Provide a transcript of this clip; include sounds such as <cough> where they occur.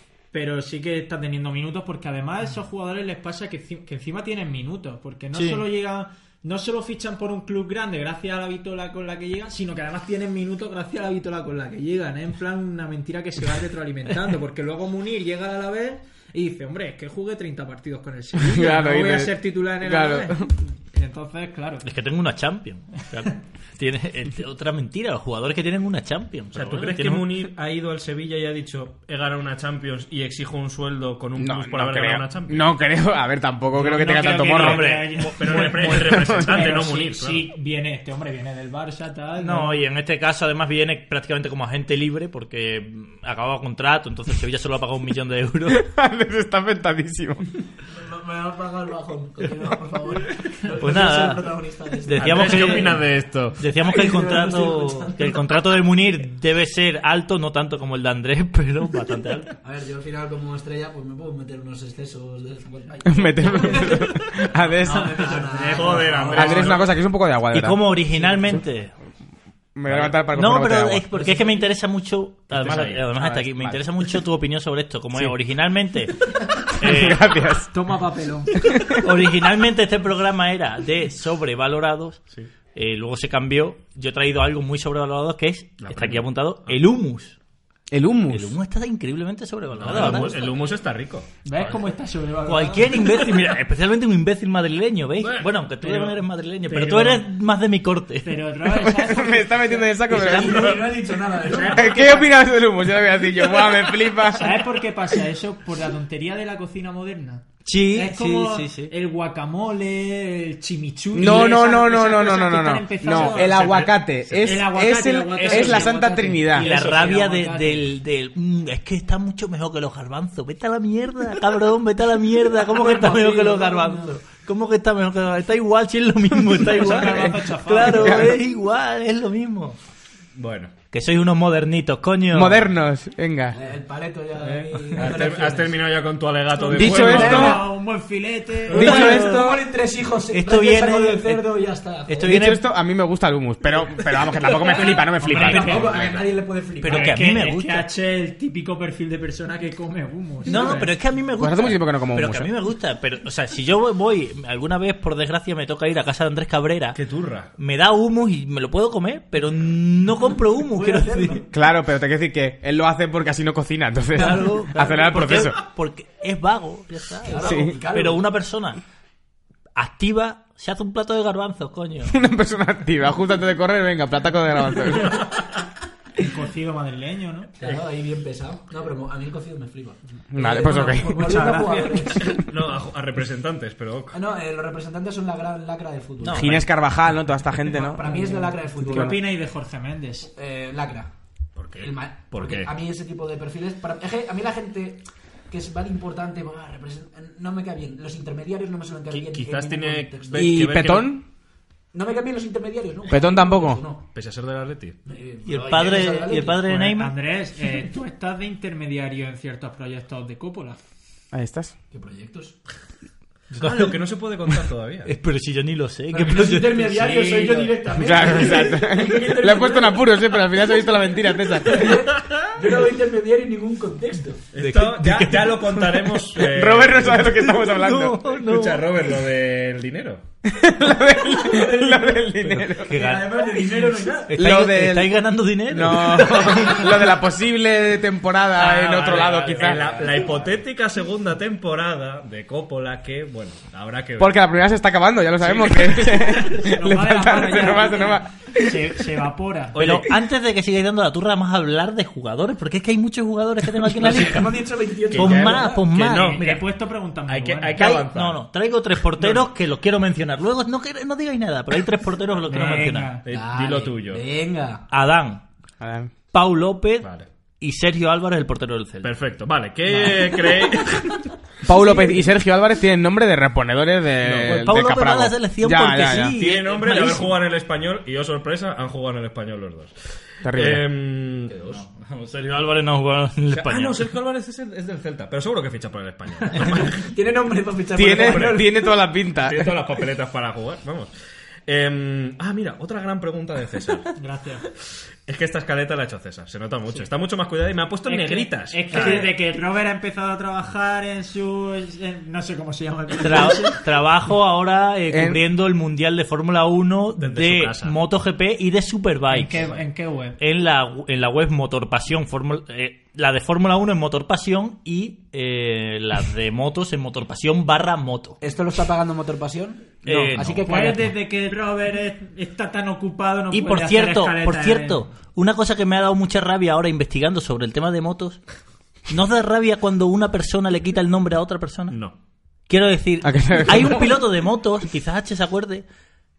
Pero sí que está teniendo minutos porque además a esos jugadores les pasa que, ci- que encima tienen minutos. Porque no Sí. solo llega no solo fichan por un club grande gracias a la vitola con la que llegan, sino que además tienen minutos gracias a la vitola con la que llegan. Es en plan una mentira que se va retroalimentando, <laughs> porque luego Munir llega a la vez y dice, hombre, es que jugué 30 partidos <laughs> con el Sevilla, Claro, no y voy a te- ser titular en el claro. Alavés". Entonces, claro. Es que tengo una Champions. <laughs> Claro. Tiene eh, otra mentira, los jugadores que tienen una Champions. O sea, Pero ¿tú bueno, crees que tienen un- Munir ha ido al Sevilla y ha dicho he ganado una Champions y exijo un sueldo con un No, plus por no haber creo. ganado una Champions? No creo. A ver, tampoco creo que no tenga creo tanto que morro. no, hombre. Pero el repre- el representante, Pero no sí, Munir, Sí, viene, este hombre viene del Barça, tal. No, y en este caso además viene prácticamente como agente libre porque mm, acababa contrato, entonces Sevilla solo ha pagado un millón de euros. <laughs> Alex está <laughs> afectadísimo. Me, me han pagado el bajón. Continúa, por favor. Yo soy nada. el protagonista Pues de esto. Decíamos Andrés, que- ¿Qué opinas de esto? <laughs> Decíamos que el Estoy contrato escuchando. que el contrato de Munir debe ser alto, no tanto como el de Andrés, <laughs> pero bastante alto. A ver, yo al final como estrella pues me puedo meter unos excesos de... Ay. Meterlo. <laughs> Andrés, <laughs> No, me meto nada. Joder, Andrés. Andrés, una cosa, que es un poco de agua, de Y verdad. como originalmente Me voy a levantar para coger No, una pero botella de es agua. porque es que me interesa mucho. Además, ahí. además está aquí. Me Vale. interesa mucho tu opinión sobre esto. Como Sí. es originalmente. eh, <laughs> Gracias. Toma papelón. originalmente este programa era de sobrevalorados. eh, luego se cambió. Yo he traído algo muy sobrevalorado que es, La está aquí primera. apuntado, el humus. El El hummus. humus está increíblemente sobrevalorado. Ah, El ¿verdad? humus- el humus está rico. <laughs> ¿Ves cómo está sobrevalorado? Cualquier imbécil, mira, especialmente un imbécil madrileño, ¿veis? Bueno, Bueno, aunque tú pero- no eres madrileño, pero, pero- tú eres más de mi corte. Pero Robert, <laughs> ¿sabes por <laughs> qué? Me está metiendo en el saco, Y pero... <laughs> No he dicho nada. ¿eh? <laughs> ¿Qué opinas del hummus? Ya lo voy a decir yo. Buah, me flipa. <laughs> ¿Sabes por qué pasa eso? Por la tontería de la cocina moderna. Sí, es sí, como sí, sí. el guacamole, el chimichurri. No, esas- no, no, no, esas no, no, cosas no, que no, están no. empezando No, a- el aguacate. se- Es, el aguacate, es, el- el aguacate, es la el Santa aguacate. Trinidad. Y la Eso, rabia el de- aguacate. del, del, "Mm, Es que está mucho mejor que los garbanzos. Vete a la mierda, cabrón, vete a la mierda. ¿Cómo <laughs> que está mejor que los garbanzos? ¿Cómo que está mejor que los garbanzos? Está igual, si es lo <laughs> mismo, está igual. garbanzos chafados. claro, es igual, es lo mismo. Bueno. Que sois unos modernitos, coño. Modernos, venga. El pareto ya... ahí, Has, ter- has relaciones. terminado ya con tu alegato de Dicho pueblo. esto- Claro, un buen filete. Dicho Bueno, esto- ponen tres hijos. Esto recién viene- sacado del cerdo y ya está. Esto viene- Dicho esto, a mí me gusta el hummus, pero, pero vamos, que tampoco me flipa, no me flipa. Pero tampoco, a ver, nadie le puede flipar. Pero que a mí me Es que gusta. H es el típico perfil de persona que come humo. No, no, pero es que a mí me gusta. hace mucho tiempo que no como Pero hummus, que a ¿eh? mí me gusta. Pero, o sea, si yo voy, alguna vez, por desgracia, me toca ir a casa de Andrés Cabrera, Qué turra. me da humus y me lo puedo comer, pero no compro humus, quiero decir. Claro, pero te quiero decir que él lo hace porque así no cocina, entonces <laughs> Claro, claro. acelerar el Porque- proceso. <laughs> Porque es vago, ya está. es vago. Sí. Pero una persona activa se hace un plato de garbanzos, coño. Una persona activa, justo antes de correr, venga, plataco de garbanzos. El cocido madrileño, ¿no? Claro, ahí bien pesado. No, pero a mí el cocido me flipa. Vale, pues Bueno, ok. volviendo a jugadores. No, a, a representantes, pero ok. Ah, <laughs> No, eh, los representantes son la gran lacra del fútbol. No. Ginés Carvajal, ¿no? Toda esta gente, ¿no? Para mí es la lacra del fútbol. ¿Qué opináis de Jorge Méndez? Eh, lacra. ¿Por qué? El mal. ¿Por Porque qué? A mí ese tipo de perfiles. para- es que a mí la gente que es vale importante, va, represent- no me cae bien. Los intermediarios no me suelen caer Qui- bien. quizás en ningún tiene contexto. ve- ¿Y que ver que Petón? No me caen bien los intermediarios, ¿no? ¿Petón tampoco? No. Pese a ser del Atleti. Eh, Y el pero padre, ahí tienes al y el padre de Pues, Neymar. Andrés, eh, tú estás de intermediario en ciertos proyectos de cúpula. Ahí estás. ¿Qué proyectos? Ah, lo que no se puede contar <laughs> todavía. Eh, Pero si yo ni lo sé. ¿qué Pero los proyecto? intermediarios Sí, soy yo lo- directamente. <laughs> Claro, exacto. <laughs> Le he puesto en apuros, ¿eh? Pero al final se ha visto la mentira, César. Yo no veo intermediario en ningún contexto. Esto ya, ya lo <laughs> contaremos. eh, Robert no sabe de lo <laughs> que estamos hablando. No, no. Escucha, Robert, lo del dinero. Lo del dinero. Que gan- Además de dinero no hay nada. ¿Estáis, Lo del- estáis ganando dinero? No, <laughs> lo de la posible temporada Ah, en otro vale, lado, vale, quizás. En la, la hipotética segunda temporada de Coppola, que, bueno, habrá que ver. Porque la primera se está acabando, ya lo sabemos. Que, <laughs> nos le va de la falta- mano se ya, nos va, ya. se nos va. Se, se evapora. Pero antes de que sigáis dando la turra, vamos a hablar de jugadores, porque es que hay muchos jugadores que tengo aquí en la lista. Hemos dicho 28. Pon Que ya- más, pon que más. no. Eh, Mira, he puesto preguntas muy Hay que- buenas. hay que- Hay- avanzar. no, no, traigo tres porteros que los quiero mencionar. Luego no, quer- no digáis nada, pero hay tres porteros que los quiero Venga. mencionar. Eh, Dale, di lo tuyo. Venga. Adán, Pau López Vale. y Sergio Álvarez, el portero del Celta. Perfecto, vale. ¿Qué creéis? Pau López y Sergio Álvarez tienen nombre de reponedores de. No, pues del Pau López va a la Capravo. selección Ya, porque ya, ya. sí. Tiene es nombre de haber malísimo. jugado en el español y, oh sorpresa, han jugado en el español los dos. Terrible. Em, Sergio Álvarez no jugó en el ah, español. no, Sergio Álvarez es, el- es del Celta, pero seguro que ficha por el español. <laughs> Tiene nombre para fichar. por tiene, ejemplo. tiene toda la pinta. Tiene todas las ah, papeletas para jugar, vamos. Em, ah, mira, otra gran pregunta de César. <laughs> Gracias. Es que esta escaleta la ha hecho César, se nota mucho. Está mucho más cuidada y me ha puesto Es que- negritas. Es que Ah. O sea, desde que Robert ha empezado a trabajar en su. en- no sé cómo se llama. Tra- trabajo ahora eh, En- cubriendo el Mundial de Fórmula 1 Desde su de casa. MotoGP y de ¿En Superbike. qué, en qué web? En la, en la web Motor Pasión, Fórmula- eh, la de Fórmula 1 en Motor Pasión y eh, la de motos en Motor Pasión barra moto. ¿Esto lo está pagando Motor Pasión? Eh, Así no. que Pues cállate. desde que Robert es- está tan ocupado, no Y puede por hacer cierto, escaleta por en- cierto, una cosa que me ha dado mucha rabia ahora investigando sobre el tema de motos, ¿no os da rabia cuando una persona le quita el nombre a otra persona? No. Quiero decir, ¿A qué te refieres? hay un piloto de motos, quizás H se acuerde,